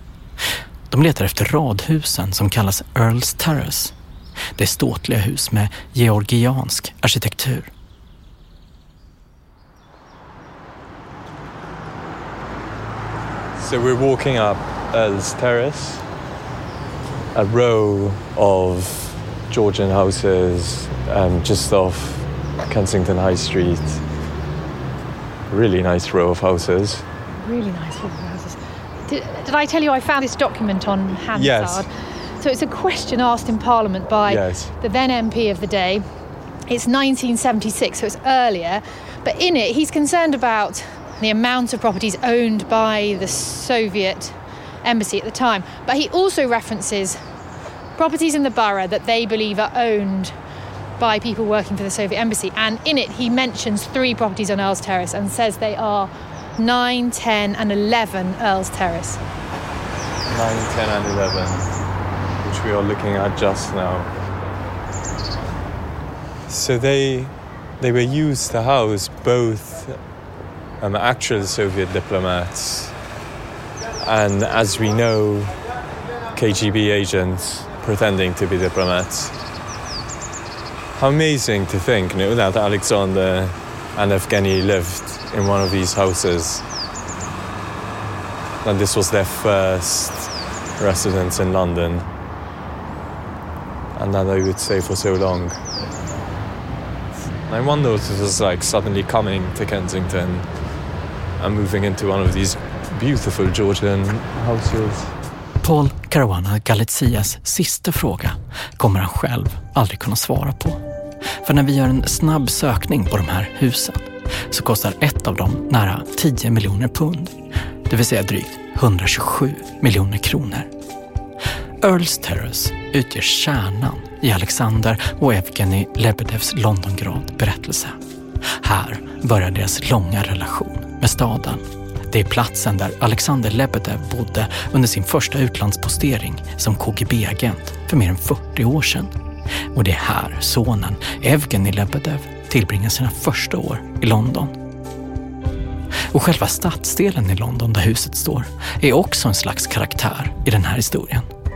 De letar efter radhusen som kallas Earls Terrace. Det är ståtliga hus med georgiansk arkitektur. So we're walking up Earls Terrace, a row of Georgian houses um, just off Kensington High Street. Really nice row of houses. Really nice row of houses. Did, did I tell you I found this document on Hansard? Yes. So it's a question asked in Parliament by Yes. the then MP of the day. It's 1976, so it's earlier. But in it, he's concerned about the amount of properties owned by the Soviet embassy at the time. But he also references properties in the borough that they believe are owned by people working for the Soviet embassy. And in it, he mentions three properties on Earl's Terrace and says they are 9, 10, and 11 Earl's Terrace. 9, 10 and 11, which we are looking at just now. So they, they were used to house both um, actual Soviet diplomats and, as we know, KGB agents pretending to be diplomats. How amazing to think you know, that Alexander and Evgeny lived in one of these houses. And this was their first residence in London. And that they would stay for so long. I wonder if it was like suddenly coming to Kensington and moving into one of these beautiful Georgian houses. Paul Caruana Galizias sista fråga kommer han själv aldrig kunna svara på. För när vi gör en snabb sökning på de här husen så kostar ett av dem nära 10 miljoner pund. Det vill säga drygt 127 miljoner kronor. Earls Terrace utgör kärnan i Alexander och Evgeni Lebedevs Londongrad berättelse. Här börjar deras långa relation med staden. Det är platsen där Alexander Lebedev bodde under sin första utlandspostering som KGB-agent för mer än 40 år sedan. Och det är här sonen Evgeni Lebedev tillbringar sina första år i London. Och själva stadsdelen i London där huset står är också en slags karaktär i den här historien.